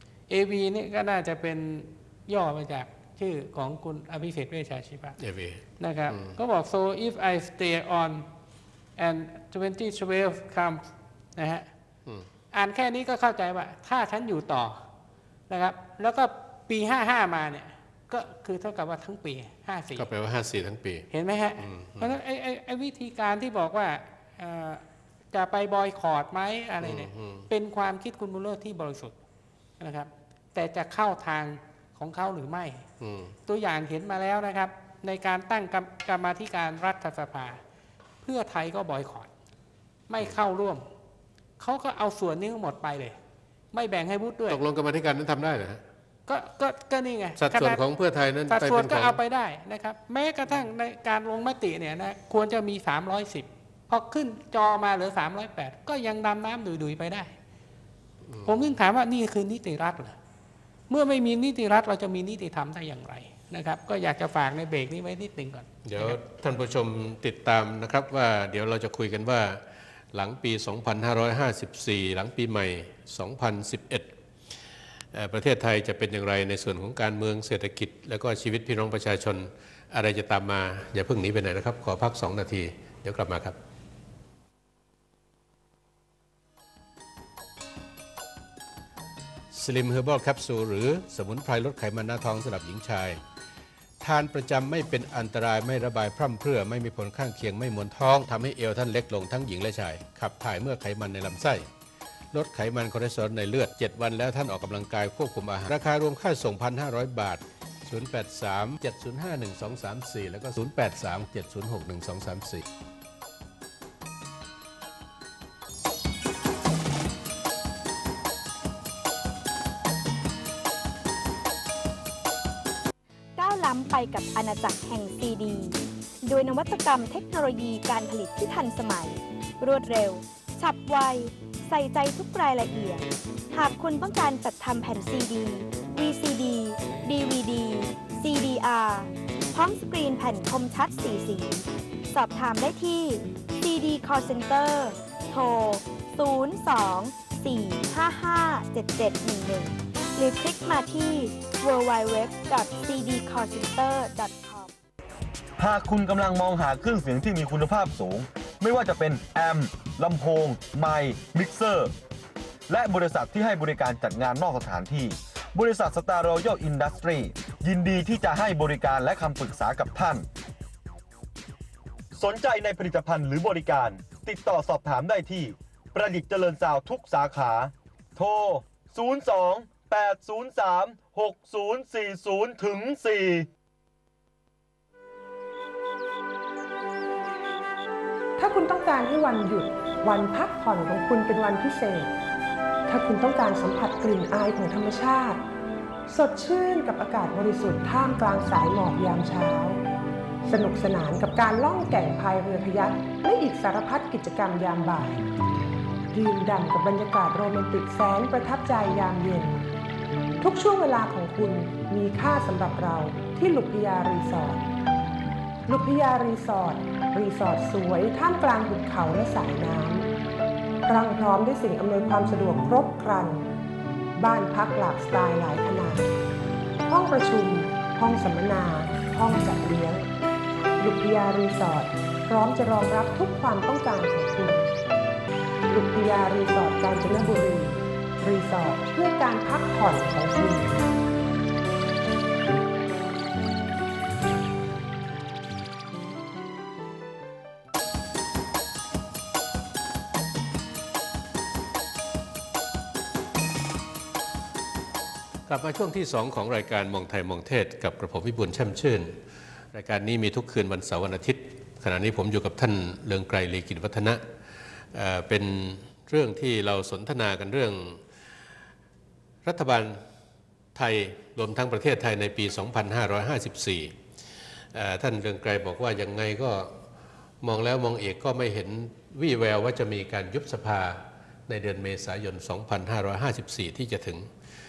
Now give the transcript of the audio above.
AV นี่ก็น่าจะเป็นย่อมาจากชื่อของคุณอภิสิทธิ์เวชชาชีวะเอวีนะครับอืมก็บอก so if I stay on and 2012 comes นะฮะอืมอ่านแค่นี้ก็เข้าใจว่า ถ้าฉันอยู่ต่อนะครับ แล้วก็ ปี 55 มาเนี่ยก็คือเท่ากับว่าทั้งปี 54 ก็แปลว่าห้าสี่ทั้งปี เห็นไหมฮะอืมเพราะฉะนั้นไอ้ไอ้ไอ้วิธีการที่บอกว่าเอ่อจะไปบอยคอรดไหมอะไรเนี่ยอืมเป็นความคิดคุณมุลเลอร์ที่บริสุทธิ์นะครับ แต่จะเข้าทางของเขาหรือไม่อืมตัวอย่างเห็นมาแล้วนะครับ ในการตั้งกรรมกรรมาธิการรัฐสภา เพื่อไทยก็บอยคอรดไม่เข้าร่วม เขาก็เอาส่วนนี้ทั้งหมดไปเลย ไม่แบ่งให้วุฒิด้วย ตกลงกรรมาธิการนั้นทำได้เหรอฮะ ก็ก็ก็นี่ไงสัดส่วนขนาของเพื่อไทยนั้นสัดไปส่วเป็นนขก็องเอาไปได้นะครับ แม้กระทั่งในการลงมติเนี่ยนะควรจะมี 310 พอขึ้นจอมาเหลือ 308 ก็ยังดำน้ำดุยๆไปได้ ผมถึงถามว่านี่คือนิติรัฐเหรอเมื่อไม่มีนิติรัฐเราจะมีนิติธรรมได้อย่างไรนะครับ ก็อยากจะฝากในเบรกนี้ไว้นิดหนึ่งก่อน เดี๋ยวท่านผู้ชมติดตามนะครับว่าเดี๋ยวเราจะคุยกันว่าหลังปี 2554 หลังปีใหม่ 2011เอ่อ ประเทศไทยจะเป็นอย่างไรในส่วนของการเมืองเศรษฐกิจ แล้วก็ชีวิตพี่น้องประชาชน อะไรจะตามมา อย่าเพิ่งหนีไปไหนนะครับ ขอพัก 2 นาที เดี๋ยวกลับมาครับสลิมเฮอร์บอลแคปซูลหรือสมุนไพรลดไขมันหน้าท้องสำหรับหญิงชาย ทานประจำไม่เป็นอันตรายไม่ระบายพร่ำเพรื่อ ไม่มีผลข้างเคียงไม่มวนท้องทำให้เอวท่านเล็กลงทั้งหญิงและชาย ขับถ่ายเมื่อไขมันในลำไส้ ลดไขมันคอเลสเตอรอลในเลือด 7 วันแล้วท่านออกกำลังกายควบคุมอาหาร ราคารวมค่าส่ง 1,500 บาท 083 705 1234 แล้วก็ 083 706 1234ก้าวล้ำไปกับอาณาจักรแห่งซีดี โดยนวัตกรรมเทคโนโลยีการผลิตที่ทันสมัย รวดเร็ว ฉับไว ใส่ใจทุกรายละเอียด หากคุณต้องการจัดทำแผ่นซีดี VCD DVD CDR พร้อมสกรีนแผ่นคมชัดสีสี สอบถามได้ที่ CD Call Center โทร 02 455 7711 หรือคลิกมาที่ www.cdcallcenter.com หากคุณกำลังมองหาเครื่องเสียงที่มีคุณภาพสูง ไม่ว่าจะเป็นแอม ลำโพง ไมค์มิกเซอร์ และบริษัทที่ให้บริการจัดงานนอกสถานที่ บริษัท Star Royal Industry ยินดีที่จะให้บริการและคำปรึกษากับท่าน สนใจในผลิตภัณฑ์หรือบริการ ติดต่อสอบถามได้ที่ ประดิษฐ์เจริญซาวทุกสาขา โทร 02 803 6040ถึง4 คุณต้องการให้วันหยุด วันพักผ่อนของคุณเป็นวันพิเศษ ถ้าคุณต้องการสัมผัสกลิ่นอายของธรรมชาติ สดชื่นกับอากาศบริสุทธิ์ท่ามกลางสายหมอกยามเช้า สนุกสนานกับการล่องแก่งพายเรือพยักและอีกสารพัดกิจกรรมยามบ่ายดื่มด่ำกับบรรยากาศโรแมนติกแสนประทับใจยามเย็น ทุกช่วงเวลาของคุณมีค่าสำหรับเราที่ลุกพยารีสอร์ทลุกพยารีสอร์ท รีสอร์ทสวยท่ามกลางหุบเขาและสายน้ำรังพร้อมด้วยสิ่งอำนวยความสะดวกครบครัน บ้านพักหลากสไตล์หลายขนาด ห้องประชุม ห้องสัมมนา ห้องจัดเลี้ยงลุพยารีสอร์ทพร้อมจะรองรับทุกความต้องการของคุณลุพยารีสอร์ทกาญจนบุรี รีสอร์ทเพื่อการพักผ่อนของคุณ กลับมาช่วงที่ 2 ของรายการมองไทยมองเทศ กับกระผมวิบุญแช่มชื่น รายการนี้มีทุกคืนวันเสาร์วันอาทิตย์ ขณะนี้ผมอยู่กับท่านเลืองไกรลีกิจวัฒนะเป็นเรื่องที่เราสนทนากันเรื่อง รัฐบาลไทยรวมทั้งประเทศไทยในปี 2554 ท่านเรืองไกรบอกว่ายังไงก็มองแล้วมองเอกก็ไม่เห็นวี่แววว่าจะมีการยุบสภาในเดือนเมษายน 2554 ที่จะถึง